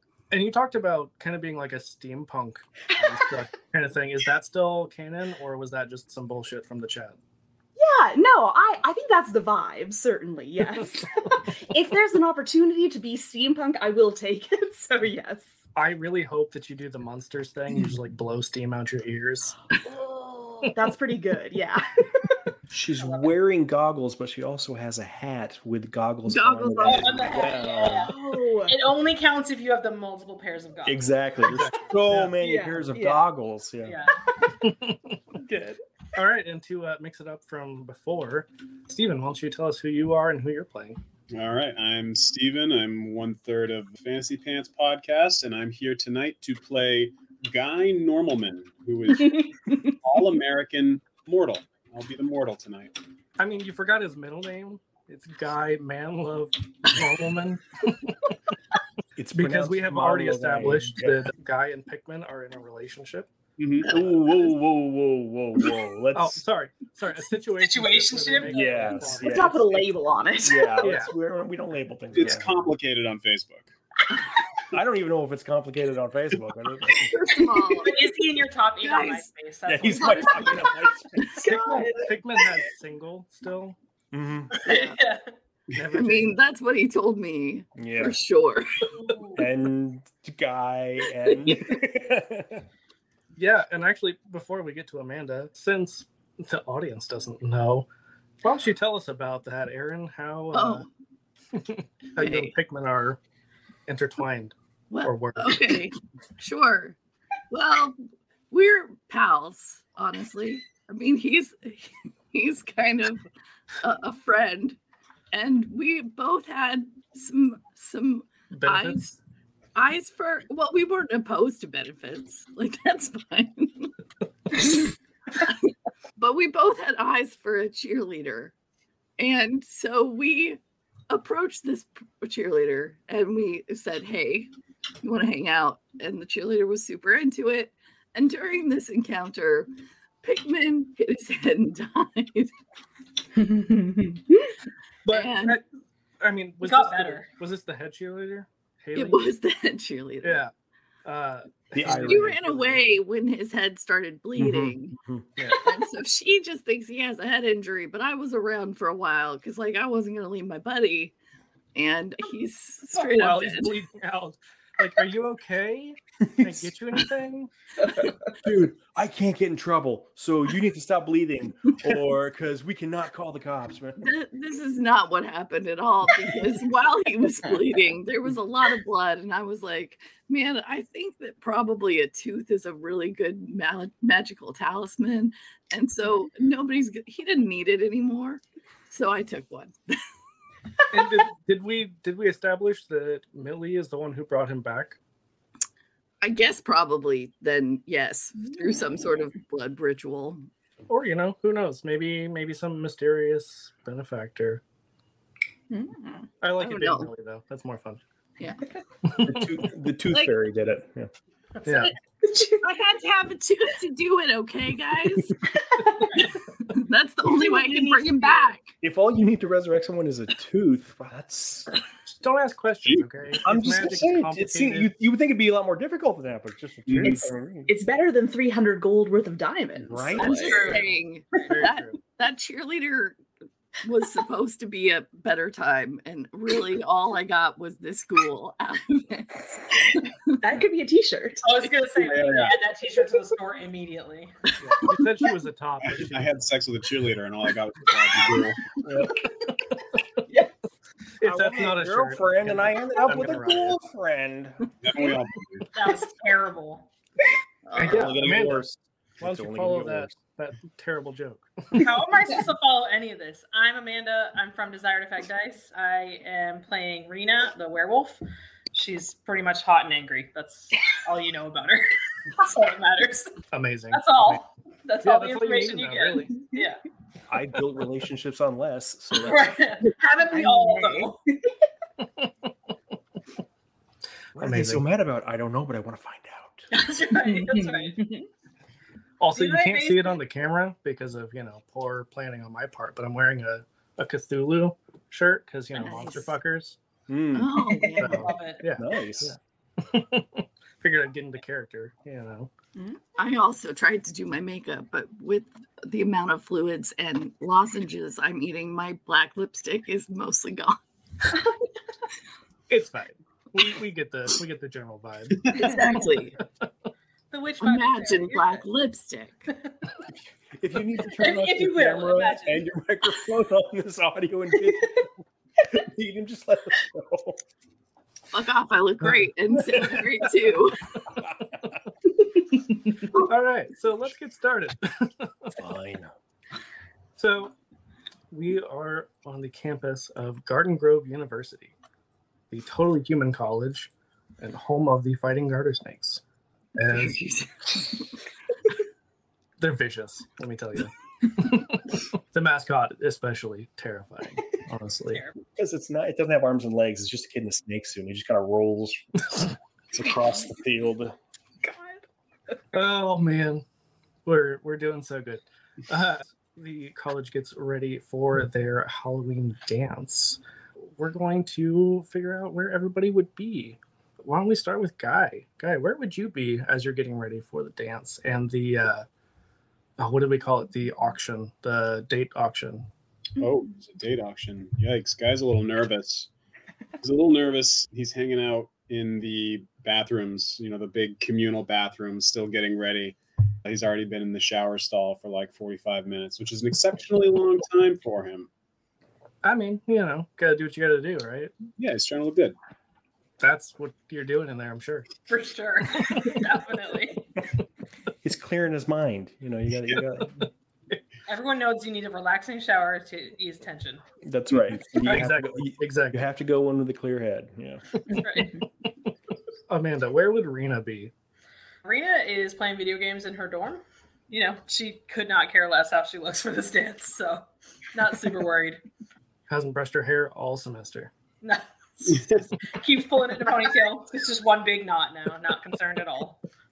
and you talked about kind of being like a steampunk kind of thing is that still canon or was that just some bullshit from the chat Yeah, no, I, I think that's the vibe, certainly, yes. if there's an opportunity to be steampunk, I will take it. So, yes. I really hope that you do the monsters thing. You just like blow steam out your ears. That's pretty good, yeah. She's I love it. wearing goggles, but she also has a hat with goggles. Goggles on. it on the as hat, well. yeah. Oh. It only counts if you have the multiple pairs of goggles. Exactly. There's so Yeah. many Yeah, pairs of yeah. goggles. Yeah. Yeah. Good. All right, and to uh, mix it up from before, Steven, why don't you tell us who you are and who you're playing? All right, I'm Steven. I'm one third of Fantasy Pants podcast, and I'm here tonight to play Guy Normalman, who is all American mortal. I'll be the mortal tonight. I mean, you forgot his middle name. It's Guy Manlove Woman It's because we have pronounced already Marmalade. established Yeah. that Guy and Pikmin are in a relationship. Mhm. Ooh, whoa, whoa, whoa, whoa, whoa. Let's. Oh, sorry, sorry, a situation. Situationship? Yes, Let's yes. not put a label on it. yeah, Yeah. let's- we're- we don't label things. It's Yeah. complicated on Facebook. I don't even know if it's complicated on Facebook. I don't- First of all, But is he in your top eight on Guys. MySpace? That's yeah, he's what- my top in my Pikmin, Pikmin has single still. mm yeah. yeah. Never I mean, that's what he told me Mm-hmm. Yeah, for sure. Ooh. and guy and Yeah, and actually, before we get to Amanda, since the audience doesn't know, why don't you tell us about that, Aaron? How uh, Oh, how you and okay. Pikmin are intertwined or well, work? okay, sure. Well, we're pals, honestly. I mean, he's he's kind of a, a friend, and we both had some some Benefits? eyes for well we weren't opposed to benefits like that's fine but we both had eyes for a cheerleader and so we approached this p- cheerleader and we said hey you want to hang out and the cheerleader was super into it and during this encounter Pikmin hit his head and died. But and- I- I mean, was this, got the, better. was this the head cheerleader? Haley? It was the head cheerleader. Yeah. Uh, the irony. He ran away when his head started bleeding. Mm-hmm, yeah. And so she just thinks he has a head injury, but I was around for a while because, like, I wasn't going to leave my buddy. And he's straight Oh, Well, up he's dead. bleeding out. Like, are you okay? Can I get you anything? dude, I can't get in trouble, so you need to stop bleeding, or because we cannot call the cops, man. Th- This is not what happened at all because while he was bleeding, there was a lot of blood. And I was like, man, I think that probably a tooth is a really good ma- magical talisman. And so nobody's, g- he didn't need it anymore. So I took one. And did, did we did we establish that Millie is the one who brought him back? I guess probably then, yes, through some sort of blood ritual. Or you know, who knows? Maybe maybe some mysterious benefactor. Mm. I like Hmm. I it don't being know. Millie though. That's more fun. The tooth, the tooth Like- fairy did it. Yeah. Yeah. I had to have a tooth to do it, okay, guys? That's the only way I can bring him back. If all you need to resurrect someone is a tooth, wow, that's. Just don't ask questions, okay? I'm If just magic's saying, it seems, complicated- you, you would think it'd be a lot more difficult than that, but it's just a tooth. It's- I mean, It's better than 300 gold worth of diamonds. Right? I'm just True. saying Very that true. that cheerleader was supposed to be a better time, and really all I got was this school out of it. That could be a t shirt. I was gonna say, Yeah, yeah, yeah. add that T-shirt to the store immediately. Yeah. She said she was a top. But she, I had sex with a cheerleader, and all I got was a dog and if that's I not a was shirt, girlfriend, and I ended up I'm with a gonna rock it. girlfriend. a ghoul. Haven't we all been That was terrible. Yeah, Only gonna get Amanda, worse. why don't It's you only follow gonna get that? worse. that terrible joke. How am I supposed to follow any of this? I'm Amanda. I'm from Desired Effect Dice. I am playing Rena, the werewolf. She's pretty much hot and angry. That's all you know about her. That's all that matters. Amazing. That's all. That's Yeah, all the that's all you need to information you, know, get. really. Yeah. I built relationships on less, so that's Right. Haven't we all Okay. though? what are they so Amazing. mad about. I don't know, but I want to find out. That's right. That's right. Also, You you know, can't see it on the camera because of you know poor planning on my part. But I'm wearing a, a Cthulhu shirt because you know monster Nice. fuckers. Mm, Oh, yeah. So Love it. nice. Yeah. figured I'd get into character. You know, I also tried to do my makeup, but with the amount of fluids and lozenges I'm eating, my black lipstick is mostly gone. it's fine. We, we get the we get the general vibe. Exactly. The witch. vibe is Imagine there. You're black good. lipstick. If you need to turn off If your you will, camera imagine. and your microphone on this audio and video, you can just let us know. Fuck off. I look great and sound great too. All right, so let's get started. Fine. So we are on the campus of Garden Grove University, the totally human college and home of the fighting garter snakes. And they're vicious, let me tell you. the mascot, especially terrifying, honestly. Terrible. Because it's not. It doesn't have arms and legs. It's just a kid in a snake suit. And he just kind of rolls across the field. Oh man, we're we're doing so good. Uh, the college gets ready for their Halloween dance. We're going to figure out where everybody would be. Why don't we start with Guy? Guy, where would you be as you're getting ready for the dance and the uh, oh, what do we call it? The auction, the date auction. Oh, it's a date auction. Yikes. Guy's a little nervous. He's a little nervous. He's hanging out in the bathrooms, you know, the big communal bathrooms, still getting ready. He's already been in the shower stall for like 45 minutes, which is an exceptionally long time for him. I mean, you know, gotta do what you gotta do, right? Yeah, he's trying to look good. That's what you're doing in there, I'm sure. For sure. Definitely. He's clearing his mind. You know. You got. You got. Everyone knows you need a relaxing shower to ease tension. That's right. You have to exactly, go- you- you exactly. have to go in with a clear head. Yeah. That's right. Amanda, where would Rena be? Rena is playing video games in her dorm. You know, she could not care less how she looks for this dance, so not super worried. Hasn't brushed her hair all semester. No. Keeps pulling it in a ponytail. It's just one big knot now. Not concerned at all.